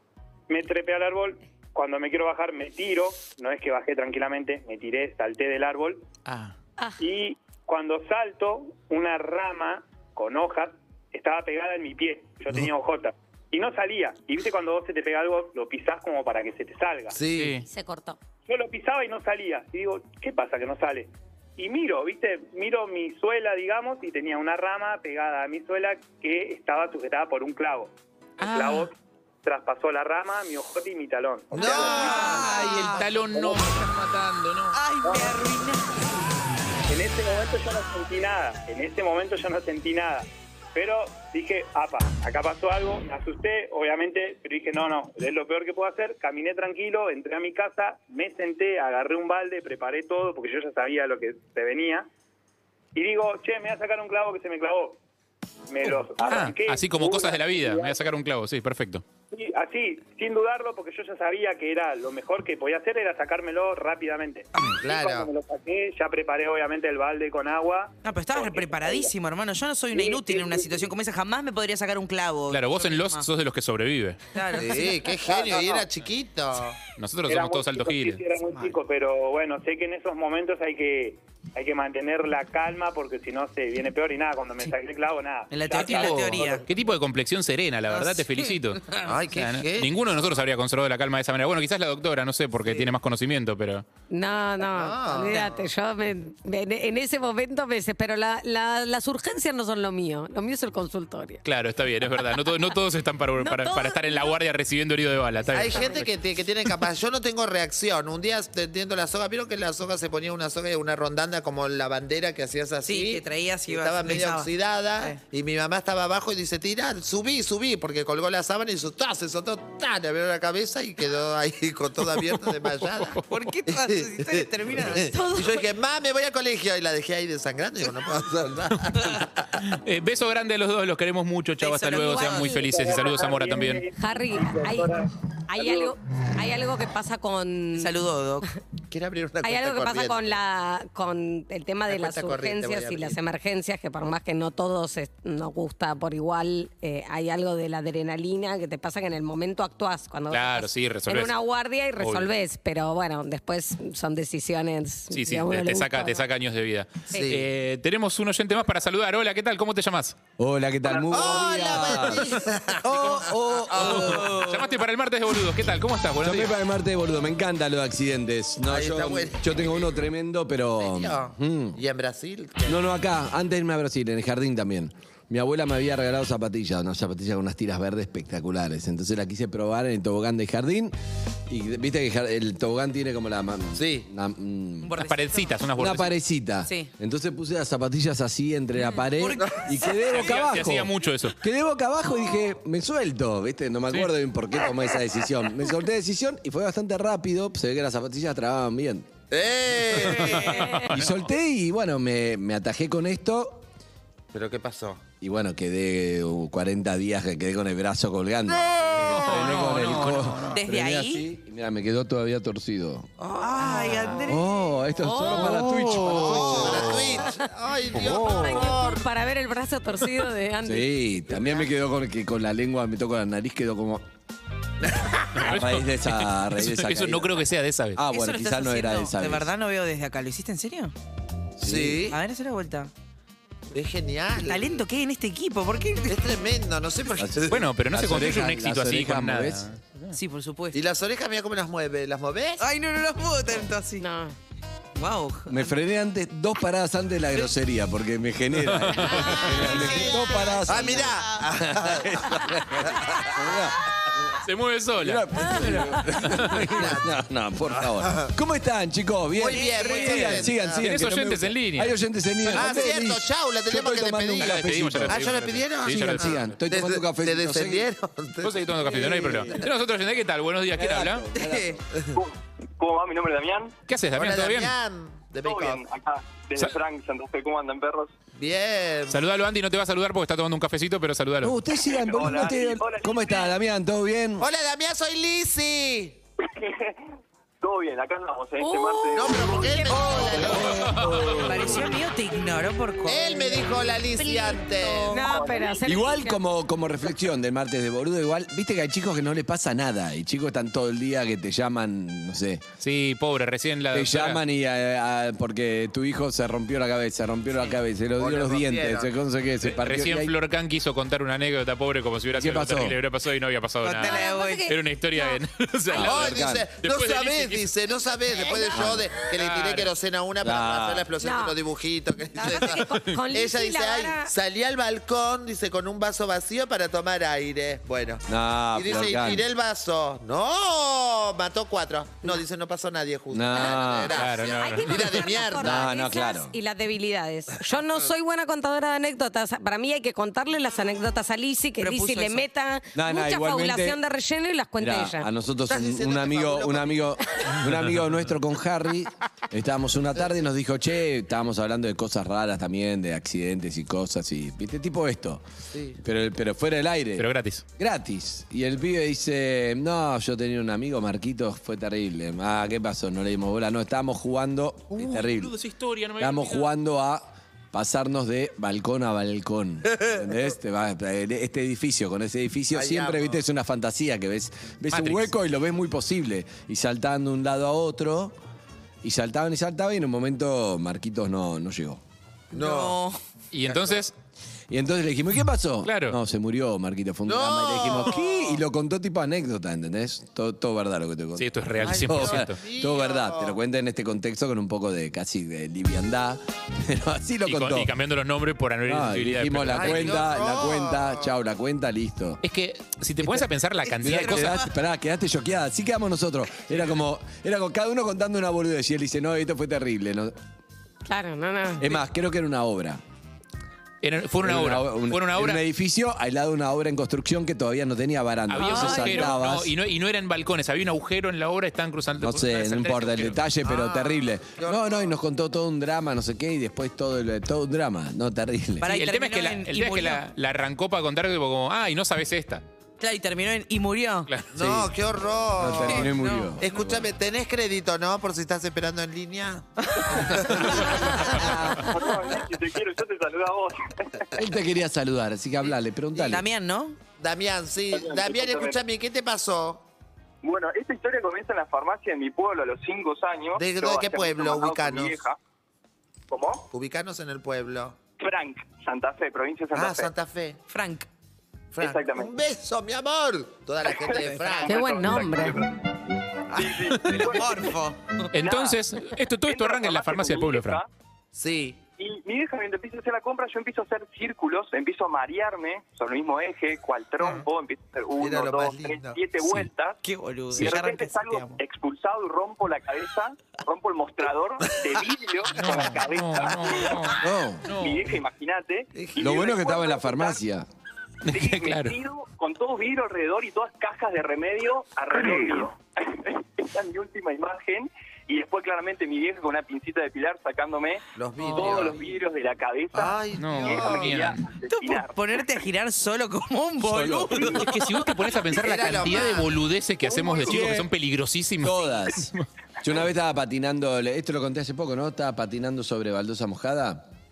me trepé al árbol. Cuando me quiero bajar, me tiro. No es que bajé tranquilamente, me tiré, salté del árbol. Ah. Y cuando salto, una rama con hojas estaba pegada en mi pie. Yo tenía hojota. Y no salía. Y viste cuando vos se te pega algo, lo pisás como para que se te salga. Sí. Sí. Se cortó. Yo lo pisaba y no salía. Y digo, ¿qué pasa que no sale? Y miro, viste, miro mi suela, digamos, y tenía una rama pegada a mi suela que estaba sujetada por un clavo. El Ah. clavo traspasó la rama, mi ojota y mi talón. O ¡No! sea, Ay, el talón no. Me estás matando, Ah. no. Ay, me arruinaste. En ese momento yo este no sentí nada, en ese momento yo no sentí nada. Pero dije, apa, acá pasó algo, me asusté, obviamente, pero dije, no, no, es lo peor que puedo hacer. Caminé tranquilo, entré a mi casa, me senté, agarré un balde, preparé todo, porque yo ya sabía lo que se venía. Y digo, che, me voy a sacar un clavo que se me clavó. Me lo Ah, arranqué. así como Una, cosas de la vida. Me voy a sacar un clavo, sí, perfecto. y Así, sin dudarlo, porque yo ya sabía que era lo mejor que podía hacer, era sacármelo rápidamente. Y cuando me Mm, Claro. lo saqué, ya preparé obviamente el balde con agua. No, pero estabas Porque- preparadísimo, hermano. Yo no soy una Sí, inútil sí, en una sí. situación como esa. Jamás me podría sacar un clavo. Claro, vos Yo en los misma. sos de los que sobrevive. Claro. Sí, qué genio. Y era chiquito. Nosotros Era somos muy todos altos chico, sí, giles. sí, era muy chico, pero bueno, sé que en esos momentos hay que hay que mantener la calma porque si no se viene peor y nada, cuando me saqué el clavo, nada. En la Ya teoría, en la está. teoría. ¿Qué tipo de complexión serena? La verdad, te felicito. Ay, O qué sea, no- genio. ninguno de nosotros habría conservado la calma de esa manera. Bueno, quizás la doctora, no sé, porque tiene más conocimiento, pero. No, no, No. olvídate. Yo me- me- en ese momento me desespero. La- la- las urgencias no son lo mío. Lo mío es el consultorio. Claro, está bien, es verdad. No, to- no todos están para, para- todos- para estar en la guardia recibiendo herido de bala. está bien. Hay gente que, te- que tiene capaz. Yo no tengo reacción. Un día te entiendo la soga. Vieron que la soga se ponía una soga y una rondanda una como la bandera que hacías así. Sí, que traías y que ibas- Estaba lo medio izabas. oxidada. Y mi mamá estaba abajo y dice, tira, subí, subí, porque colgó la sábana y hizo, ¡tas! se soltó, ¡tas! le abrió la cabeza y quedó ahí con todo abierto, desmayada. ¿Por qué todas sus historias terminan? Y yo dije, mamá, me voy al colegio. Y la dejé ahí desangrando y digo, no puedo hacer nada. Eh, beso grande a los dos, los queremos mucho, chao, hasta luego, sean muy felices y saludos a Mora también. Harry, hay, hay algo, hay algo que pasa con. Saludo, Doc. Quiere abrir una Hay algo que pasa con la con el tema de Una las cuenta corriente voy a urgencias y abrir. las emergencias, que por más que no todos es- nos gusta por igual, eh, hay algo de la adrenalina que te pasa que en el momento actuás. Cuando Claro, estás sí, resolvés. En una guardia y Obvio. resolvés, pero bueno, después son decisiones. Sí, sí, que a uno te, le te saca, gusta. te saca años de vida. Sí. Eh, tenemos un oyente más para saludar. Hola, ¿qué tal? ¿Cómo te llamas? Hola, ¿qué tal? Muy buenos días. Oh, oh, oh. Llamaste para el martes de boludos. ¿Qué tal? ¿Cómo estás? Buenos Llamé días. para el martes, boludo. Me encantan los accidentes. No, Ahí yo, está, bueno. yo tengo uno tremendo, pero. serio? ¿Y en Brasil? No, no, acá. Antes de irme a Brasil, en el jardín también. Mi abuela me había regalado zapatillas, unas zapatillas con unas tiras verdes espectaculares. Entonces la quise probar en el tobogán del jardín. Y viste que el jar- el tobogán tiene como la. Sí. Unas paredcitas, unas Una bordecitas. parecita. Sí. Entonces puse las zapatillas así entre la pared y Se quedé boca hacía- se abajo. hacía mucho eso. Quedé boca abajo y dije, me suelto, ¿viste? No me acuerdo bien por qué tomé esa decisión. Me solté la decisión y fue bastante rápido. Se ve que las zapatillas trababan bien. y solté y bueno, me, me atajé con esto. ¿Pero qué pasó? Y bueno, quedé uh, 40 días que quedé con el brazo colgando. Frené con el co- ¿Desde frené ahí? así, y mira, me quedó todavía torcido. Ay, Andrés. Oh, esto es solo para Twitch. para Twitch. Ay, Oh. Dios, por Ay, por- Para ver el brazo torcido de Andy. Sí, también me quedó con que con la lengua, me tocó la nariz, quedó como. A raíz de esa. a raíz de Eso- esa eso no caída. creo que sea de esa vez. Ah, ¿Eso bueno, lo quizás estás no era de haciendo? esa De vez. verdad no veo desde acá. ¿Lo hiciste en serio? Sí. A ver, hacer la vuelta. Es genial. talento que hay en este equipo? ¿Por qué? Es tremendo, no sé por qué. Bueno, pero no se Las construye un orejas- éxito las así orejas con nada. movés. Sí, por supuesto. ¿Y las orejas, mira cómo las mueve? ¿Las movés? Ay, no, no las puedo tanto así. No. Wow. Me frené antes, dos paradas antes de la grosería, porque me genera. dos paradas Ah, antes. mirá. Se mueve sola. pues, No, no, por favor. ¿Cómo están, chicos? ¿Bien? Muy bien, muy bien. Sigan, sigan, sigan. Tenés que no me oyentes en gusta. línea. Hay oyentes en línea. Ah, cierto, chau, la Yo tenemos estoy que tomando despedir. un Ya la despedimos, ya la cafecito. Ah, ¿ya la pidieron? Sí, ya la Sigan, sigan. Estoy tomando un ¿Te cafecito. defendieron? Vos seguís tomando café, no hay problema. Tenemos otro oyente, ¿qué tal? Buenos días, ¿quién habla? ¿Cómo va? Mi nombre es Damián. ¿Qué haces, Damián? Hola, ¿Todo bien? Damián. De Todo Bacon. bien, acá, desde Frank, Santa Fe. ¿Cómo andan, perros? Bien. Saludalo, Andy, no te va a saludar porque está tomando un cafecito, pero saludalo. No, ustedes sigan. vos Hola, no te- sí, hola, ¿Cómo está, Damián? ¿Todo bien? Hola, Damián, soy Lizzy. Todo bien, acá andamos, ¿eh? Este Oh. Uh, martes. no, pero ¿por qué él me- Pareció mío, te ignoró por co- Él me dijo la Lizzy antes. No, Ah, pero hacer- Igual como, como reflexión del martes de Borudo, igual, viste que hay chicos que no les pasa nada y chicos están todo el día que te llaman, no sé, Sí, pobre, recién la. te doctora- llaman y eh, a- a- porque tu hijo se rompió la cabeza, rompió la cabeza, se lo O dio le los dientes, se, rompieron. no sé qué, se partió. Recién y hay- Flor Can quiso contar una anécdota pobre como si hubiera ¿Qué sido algo pasó? terrible, hubiera pasado y no había pasado Contala de nada. vuelta. Era una historia bien. o sea, la- Oh, dice, no Después de sabés, Lizzy, Eh, dice, no sabés. Después de yo de, que le tiré Claro. querosena a una para Claro. hacer la explosión No. con los dibujitos. que dice esa. con Lizzy Ella dice, la ay, vara- salí al balcón, dice, con un vaso vacío para tomar aire. Bueno. No, y dice, Flor y Can. tiré el vaso. No, mató cuatro. No, dice, no pasó nadie justo. No, Ah, claro, no, Hay que Mira de conocer las No, mierda. no, fortalezas claro. Y las debilidades. Yo no soy buena contadora de anécdotas. Para mí hay que contarle las anécdotas a Lizzy, que Propuso Lizzy le eso. meta No, no, mucha igualmente- fabulación de relleno y las cuenta Mirá, ella. a nosotros un, un amigo, un amigo, un amigo nuestro con Harry, estábamos una tarde y nos dijo, che, estábamos hablando de cosas raras también, de accidentes y cosas, y viste, tipo esto. Pero, pero fuera del aire. Pero gratis. Gratis. Y el pibe dice, no, yo tenía un amigo, Marquitos, fue terrible. Ah, ¿qué pasó? No le dimos bola. No, estábamos jugando, Uh, es terrible. boludo, esa historia, no me había estábamos olvidado. jugando a pasarnos de balcón a balcón. ¿Entendés? Te va- Este edificio, con ese edificio Ay, siempre, amo. viste, es una fantasía que ves, ves un Matrix. hueco y lo ves muy posible. Y saltando de un lado a otro, y saltaban y saltaban, y en un momento Marquitos no, no llegó. No. Y entonces, Y entonces le dijimos, ¿y qué pasó? Claro. No, se murió Marquito, fue un drama. Y le dijimos, ¿qué? Y lo contó tipo anécdota, ¿entendés? Todo, todo verdad lo que te conté. Sí, esto es real, Ay, 100%. Todo, todo verdad, te lo cuenta en este contexto con un poco de casi de liviandad. Pero así lo y, con- contó. y cambiando los nombres por Ah, y anulabilidad. dijimos la cuenta, la cuenta, chao, la cuenta, listo. Es que si te pones a pensar la cantidad de Mirá, cosas. quedaste- Pará, quedaste choqueada. Así quedamos nosotros. Era como, era como cada uno contando una boludez. Y él dice, no, esto fue terrible. No- Claro, no, no. Es más, creo que era una obra. Era- fue una Era obra. o- Fue una era obra. un edificio al lado de una obra en construcción que todavía no tenía baranda. Había un Entonces agujero, saltabas. no, y, no, y no eran balcones, había un agujero en la obra, estaban cruzando. No sé, no importa el detalle, pero Ah. Ah. terrible. No, no, y nos contó todo un drama, no sé qué, y después todo, el- todo un drama. No, terrible. Sí, el tema es que, la, terminó en- el y tema es que la, murió. la arrancó para contar tipo como, ah, y no sabes esta. Claro, y terminó en. Y murió. No, qué horror. No, terminó y murió. Escúchame, ¿tenés crédito, no? Por si estás esperando en línea. Si te quiero, yo te saludo a vos. Él te quería saludar, así que hablale, preguntale. ¿no? Damián, sí. Damián, Eh, Damián, exactamente. escúchame, ¿qué te pasó? Bueno, esta historia comienza en la farmacia de mi pueblo a los 5 años. ¿De- Yo de qué hacía pueblo? mucho mandado con Ubicanos. mi vieja. ¿Cómo? Ubicanos en el pueblo. Frank, Santa Fe, provincia de Santa Ah, Fe. Santa Fe. Frank. Exactamente. Un beso, mi amor. Toda la gente de Frank. Qué buen nombre. Porfo. Entonces, esto, todo esto arranca en la farmacia del pueblo, Fran. Sí. Y mi vieja, mientras empiezo a hacer la compra, yo empiezo a hacer círculos, empiezo a marearme sobre el mismo eje, cual trompo, Ah. empiezo a hacer Era uno, lo dos, más tres, lindo. siete Sí. vueltas. Qué boludo. Y de repente salgo expulsado y rompo la cabeza, rompo el mostrador de vidrio con la cabeza. No. Mi vieja, imagínate. y Lo mi bueno que estaba en la farmacia. Sí, metido con todo vidrio alrededor y todas cajas de remedio alrededor mío. Esa es mi última imagen. Y después, claramente, mi vieja con una pincita de pilar sacándome todos los vidrios de la cabeza. Ay, No, mi vieja me quería asesinar. Ponerte a girar solo como un boludo. Es que si vos te pones a pensar la Era lo cantidad de más. boludeces que hacemos de chicos que son peligrosísimas. Todas. Yo una vez estaba patinando, esto lo conté hace poco, ¿no? Estaba patinando sobre baldosa mojada.